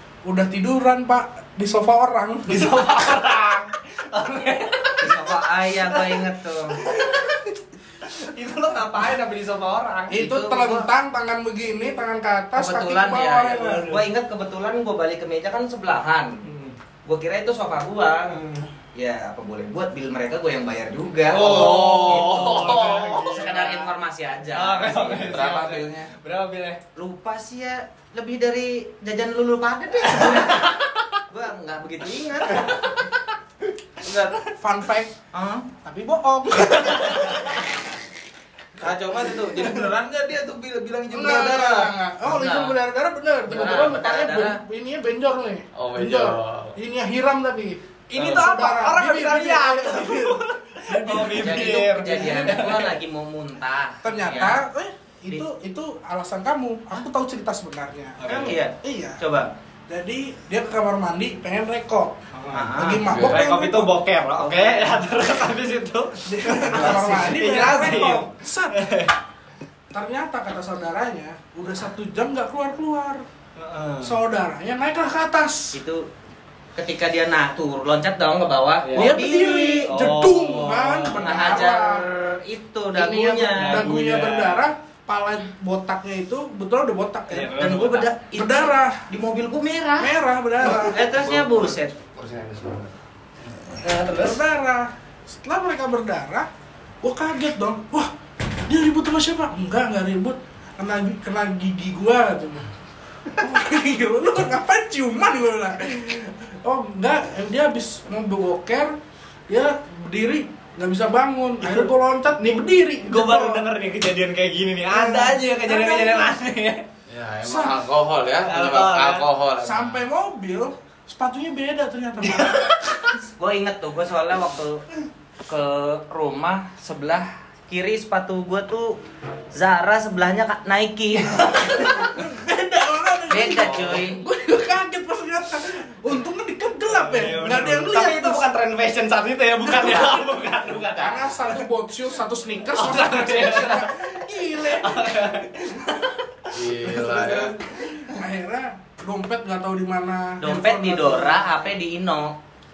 Udah tiduran pak, di sofa orang Di sekolah orang. Di sofa ayah gue iya, inget tuh itu lo ngapain sampai di sofa orang? Itu Itu telentang, tangan begini, tangan ke atas, kaki ke kebetulan ya bawah ya kan? gue inget kebetulan gue balik ke meja kan sebelahan Hmm. gue kira itu sofa gue ya apa boleh buat bill mereka gue yang bayar juga Oh. Gitu. sekedar informasi aja Ah. Oke, oke, siap, Berapa siap. bilnya? Berapa bilnya? lupa sih ya lebih dari jajan lulu pada deh gue nggak begitu ingat Enggak. Fun fact, Hah? tapi bohong kacau banget itu. Jadi beneran gak dia tuh bil- bilang jam Enggak, darah? enggak. Oh, Enggak. itu berdarah-darah bener Tiba-tiba Benar, bentarnya berdarah-darah. ben- ininya benjor ya nih Oh, benjor. Ini hiram Eh, tapi Ini tuh apa? Saudara. Orang nggak bisa Bibir, lihat. bibir, bibir. Oh, jadi itu bibir. kejadiannya gue lagi mau muntah Ya. ternyata Iya. eh Di- itu itu alasan kamu aku tahu cerita sebenarnya ya. kan iya iya coba jadi dia ke kamar mandi pengen rekop Ah, lagi mabok Rekop itu pengen boker, oke? Ya, terus habis itu Dia ke kamar mandi pengen Jelasin. rekop Set. ternyata kata saudaranya udah satu jam nggak keluar keluar Hmm. saudaranya naiklah ke atas itu ketika dia natur loncat dong ke bawah Iya. dia Oh, berdiri Oh. jedung kan menghajar berdarah itu Ininya- dagunya dagunya Dagunya. berdarah pala botaknya itu betul udah botak Iya, ya dan gue beda itu berdarah di mobil gue merah merah berdarah eh terusnya buset Nah, berdarah setelah mereka berdarah gue kaget dong wah dia ribut sama siapa enggak enggak ribut kena kena gigi gua cuma gigi gua, lu ngapain ciuman gue bilang oh enggak dia habis mau boker dia berdiri nggak bisa bangun akhirnya gue loncat nih berdiri Gue baru Jebol. denger nih kejadian kayak gini nih Ada aja ya kejadian-kejadian aneh ya Ya, emang Sa- alkohol ya, penyebab Alkohol, ya. alkohol. emang. sampai mobil sepatunya beda ternyata gue inget tuh gue soalnya waktu ke rumah sebelah kiri sepatu gue tuh Zara sebelahnya Kak Nike beda orang beda cuy gue juga kaget pas lihat kan. untungnya di gelap ya nggak ada yang lihat Iya, Tapi itu bukan trend fashion saat itu ya, bukan ya Bukan, bukan karena satu boat shoes satu sneakers Oh, satu iya. gile Gila ya. akhirnya dompet nggak tahu di mana dompet di Dora HP di Ino